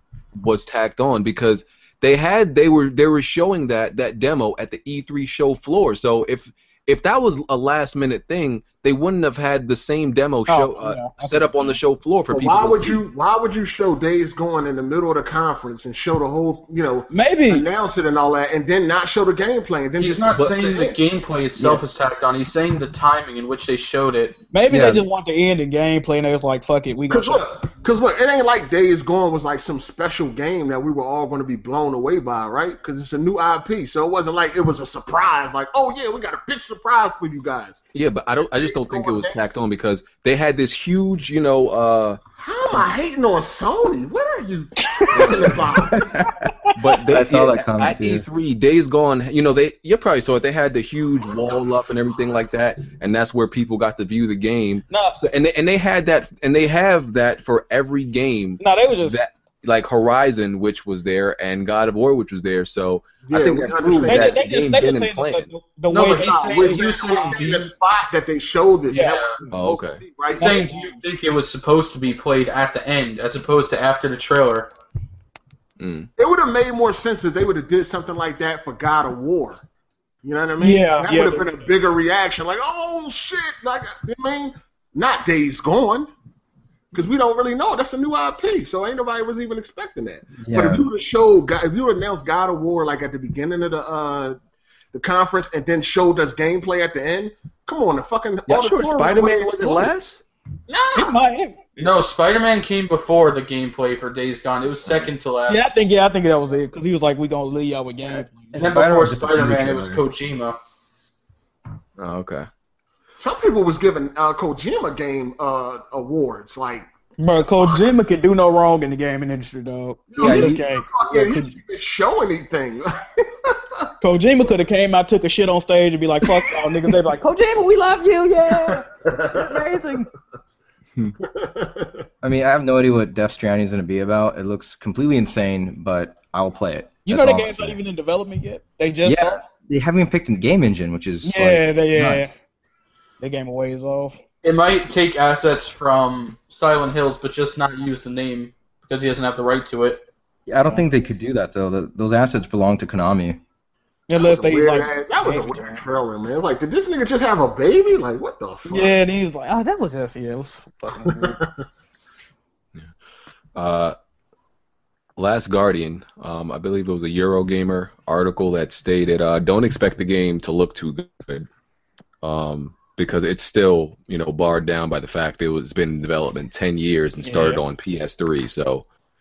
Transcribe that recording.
was tacked on because they had they were they were showing that that demo at the E3 show floor. So if if that was a last minute thing, they wouldn't have had the same Oh, demo show yeah, uh, set up on the show floor for but people. why to would see. you why would you show Days Gone in the middle of the conference and show the whole you know Maybe. announce it and all that and then not show the gameplay and then He's just not but- saying the gameplay itself is tacked on. He's saying the timing in which they showed it. Maybe Yeah. they just want the end in gameplay, and they was like, "Fuck it, we gonna." Cause Show. look, cause look, it ain't like Days Gone was like some special game that we were all going to be blown away by, right? Cause it's a new IP, so it wasn't like it was a surprise. Like, oh yeah, we got a big surprise for you guys. Yeah, but I don't. I just don't think it was tacked on because they had this huge, you know, uh, How am I hating on Sony? What are you talking about? But they, I saw that yeah, comment, at yeah. E3, Days Gone. You know, they you probably saw it. They had the huge wall up and everything like that, and that's where people got to view the game. No, So, and they, and they had that, and they have that for every game no, they was just. that like Horizon, which was there, and God of War, which was there. So I think we that proves they, understand. that they game just they just didn't saying plan. the, the, the No, way but he's that saying- We're you just saying saying the these- spot that they showed it. Yeah. Oh, okay. Right. Saying do you think it was supposed to be played at the end as opposed to after the trailer? Mm. It would have made more sense if they would have did something like that for God of War. You know what I mean? Yeah, That yeah. would have been a bigger reaction. Like, oh shit! Like, you know what I mean, not Days Gone, because we don't really know. That's a new IP, so ain't nobody was even expecting that. But yeah. if you would have showed, God- if you would announced God of War like at the beginning of the uh, the conference and then showed us gameplay at the end, come on, the fucking Y'all sure auditorium Spider-Man would've wasn't exploded. last? Nah. it might- No, Spider-Man came before the gameplay for Days Gone. It was second to last. Yeah, I think yeah, I think that was it because he was like, "We gonna leave y'all with gameplay." And then before Spider-Man was a Spider-Man, it TV was trailer. Kojima. Oh, okay. Some people was giving uh, Kojima game uh, awards. Like, Bro, Kojima can do no wrong in the gaming industry, dog. Yeah, he he- just can't. fucking, he didn't even show anything. Kojima could have came out, took a shit on stage, and be like, "Fuck y'all niggas." They'd be like, "Kojima, we love you, yeah, amazing." I mean, I have no idea what Death Stranding is going to be about. It looks completely insane, but I will play it. You That's know all that I'm game's not saying. even in development yet. They just Yeah. started. They haven't even picked a game engine, which is yeah, like, they, yeah. nuts. They game a ways off. It might take assets from Silent Hills, but just not use the name because he doesn't have the right to it. I don't think they could do that though. Th those assets belong to Konami. Unless they weird like ass- that was a weird trailer, man. Like, did this nigga just have a baby? Like, what the fuck? Yeah, and he was like, "Oh, that was us." Yeah, it was fucking weird. Uh, Last Guardian, um, I believe it was a Eurogamer article that stated, uh, "Don't expect the game to look too good, um, because it's still, you know, barred down by the fact it was been in development ten years and started on PS3. So